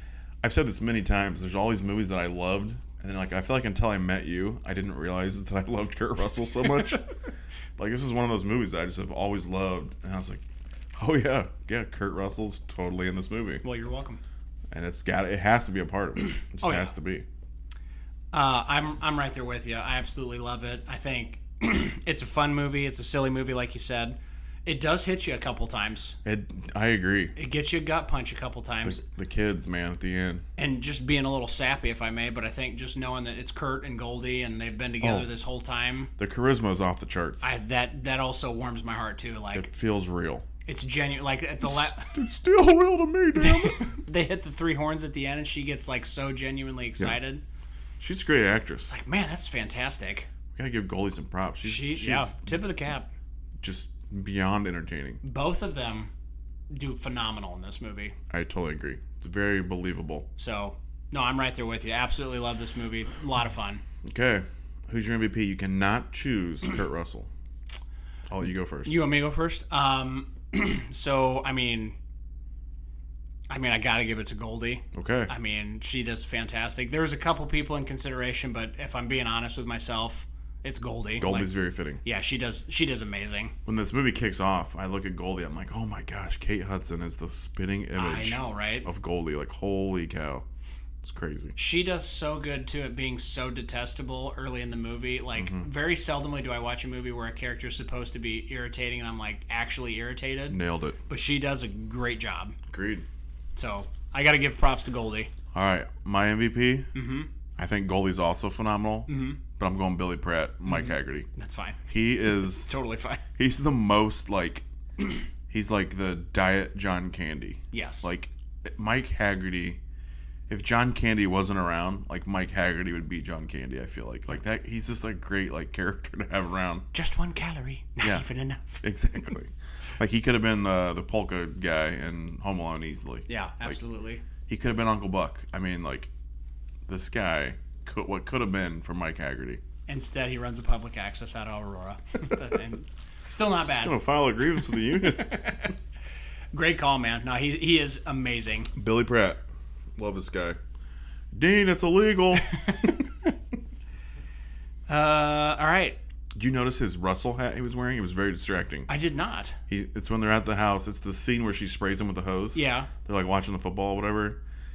I've said this many times. There's all these movies that I loved, and then like I feel like until I met you, I didn't realize that I loved Kurt Russell so much. like this is one of those movies that I just have always loved, and I was like, oh yeah, yeah, Kurt Russell's totally in this movie, Well, you're welcome. and it's got it has to be a part of it. It just Oh, yeah. has to be. Uh, I'm I'm right there with you. I absolutely love it. I think it's a fun movie. It's a silly movie, like you said. It does hit you a couple times. It, I agree. It gets you a gut punch a couple times, The kids, man, at the end. and just being a little sappy, if I may. But I think just knowing that it's Kurt and Goldie and they've been together Oh. this whole time, The charisma is off the charts. I, that that also warms my heart too. Like it feels real. it's genuine. Like at the la- It's still real to me, damn it. they hit the three horns at the end, and she gets like so genuinely excited. She's a great actress. Like man, that's fantastic. We gotta give Goldie some props. She's, She she's yeah, tip of the cap. just beyond entertaining. Both of them do phenomenal in this movie. I totally agree. It's very believable. So no, I'm right there with you. Absolutely love this movie. A lot of fun. Okay, who's your MVP? You cannot choose Kurt Russell. I'll let you go first. You want me to go first? Um, so I mean, I mean, I gotta give it to Goldie. okay. I mean, she does fantastic. There's a couple people in consideration, but if I'm being honest with myself, it's Goldie. Goldie's Like, very fitting. yeah, she does. She does amazing. When this movie kicks off, I look at Goldie. I'm like, oh my gosh, Kate Hudson is the spitting image I know, right? of Goldie. Like, holy cow, it's crazy. She does so good too at being so detestable early in the movie. Like, Mm-hmm. very seldomly do I watch a movie where a character is supposed to be irritating and I'm like actually irritated. Nailed it. But she does a great job. Agreed. So I got to give props to Goldie. All right, my MVP. Mm-hmm. I think Goldie's also phenomenal, mm-hmm. but I'm going Billy Pratt, Mike Haggerty. That's fine. He is Totally fine. he's the most like he's like the diet John Candy. Yes. Like Mike Haggerty. If John Candy wasn't around, like Mike Haggerty would be John Candy. I feel like like that. He's just a great like character to have around. just one calorie, not Yeah. even enough. Exactly. like he could have been the the polka guy in Home Alone easily. Yeah, absolutely. He could have been Uncle Buck. I mean, like this guy. Could, what could have been for Mike Haggerty? Instead, he runs a public access out of Aurora. And Still not bad. Gonna file a grievance with the union. Great call, man. No, he he is amazing. Billy Pratt, love this guy. Dean, it's illegal. Uh, all right. Did you notice his Russell hat he was wearing? It was very distracting. I did not. He, it's when they're at the house. It's the scene where she sprays him with the hose. Yeah. They're like watching the football, or whatever.